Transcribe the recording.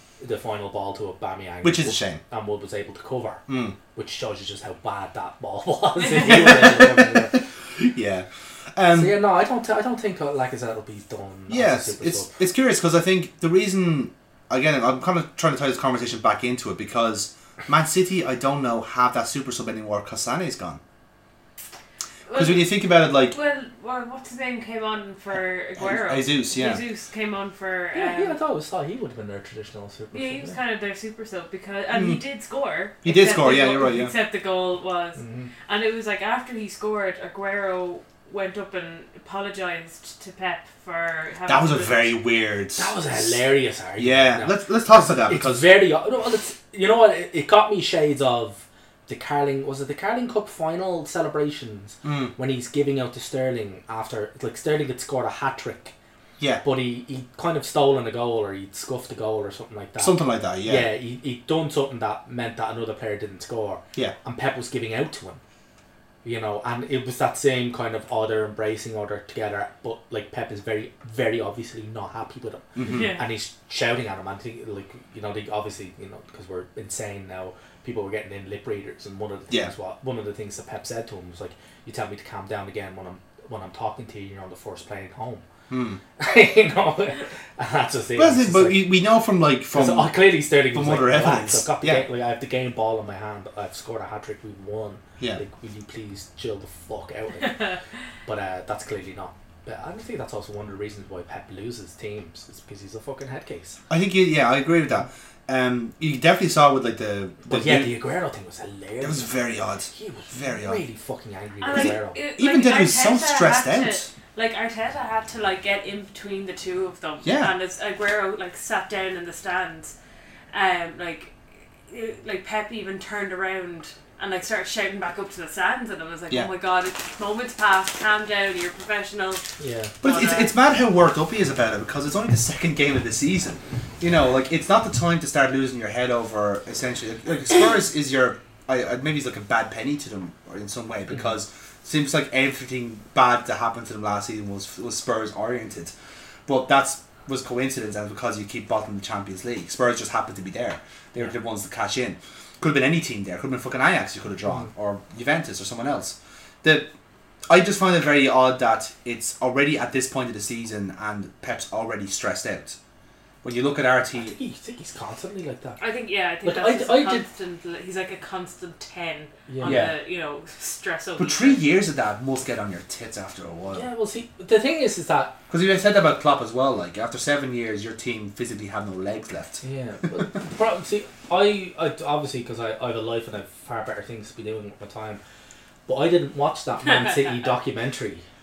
the final ball to Aubameyang, Which is a shame. Mm. And Wood was able to cover, which shows you just how bad that ball was. If he were able to cover it. yeah. Um, so yeah, no, I don't. T- I don't think uh, Lacazette will be done. as a Yes, super it's sub. it's curious because I think the reason again I'm kind of trying to tie this conversation back into it because Man City I don't know have that super sub anymore because Sané's gone. Because when you think about it, like Well, well, what's his name came on for Aguero? Jesus, yeah. Jesus came on for. Um, Yeah, yeah, yeah, I thought, was, thought he would have been their traditional super. he sub, was yeah. kind of their super sub because, and he did score. Mm. He did except score, the yeah, goal- you're right, yeah. Mm-hmm. Except the goal was, and it was like after he scored, Aguero went up and apologized to Pep for. Having that was a to- very weird. That was a hilarious argument. yeah. No. Let's let's talk about that it's because very. No, well, it's, you know what? It, it got me shades of the Carling. Was it the Carling Cup final celebrations Hmm. when he's giving out to Sterling after like Sterling had scored a hat trick, yeah but he he kind of stolen a goal or he'd scuffed a goal or something like that. something like that yeah Yeah, he he'd done something that meant that another player didn't score. Yeah. and Pep was giving out to him. You know, and it was that same kind of oh they're embracing or they're together, but like Pep is very, very obviously not happy with him, Hmm. Yeah. and he's shouting at him. And think, like you know, they obviously you know because we're insane now. People were getting in lip readers, and one of the Yeah. things what one of the things that Pep said to him was like, "You tell me to calm down again when I'm when I'm talking to you. You're on the first plane home." you know, and that's just it. But, that's It's it, just Hmm. but like- we, we know from like from so oh, clearly Sterling from was like, other "Relax, evidence." I've got the Yeah. game, like, I have the game ball in my hand. I've scored a hat trick. We've won. Yeah. Like, will you please chill the fuck out? here?" but uh, that's clearly not. But I don't think that's also one of the reasons why Pep loses teams. Is because he's a fucking head case. I think you, yeah I agree with that. Um, you definitely saw with like the, the But yeah, the Aguero thing was hilarious. it was very odd. he was very odd. really fucking angry And with Aguero. like, it, Even like, then he was so Arteta stressed had out. To, like Arteta had to like get in between the two of them. Yeah. And as Aguero like sat down in the stands, um, like, it- like Pep even turned around and like started shouting back up to the stands, and I was like, Yeah. oh my god, it's moments past, calm down, you're professional. yeah. But it's, it's, Okay. it's mad how worked up he is about it because it's only the second game of the season. You know, like it's not the time to start losing your head over essentially. Like Spurs is your I, I maybe it's like a bad penny to them or in some way because it seems like everything bad that happened to them last season was was Spurs oriented. But that's was coincidence and because you keep bottom of the Champions League. Spurs just happened to be there. They were the ones to cash in. Could have been any team there. Could have been fucking Ajax you could have drawn or Juventus or someone else. The I just find it very odd that it's already at this point of the season and Pep's already stressed out. When you look at I RT, think, he, I think he's constantly like that. I think yeah, I think Like, I- that's just I a did- constant. He's like a constant ten Yeah. on Yeah. the you know stress over. but three years of that must get on your tits after a Yeah. while. Well, see, the thing is, is that Because you said that about Klopp as well. Like after seven years, your team physically have no legs left. Yeah, but the problem, see, I, I obviously because I, I have a life and I have far better things to be doing with my time, but I didn't watch that Man City documentary.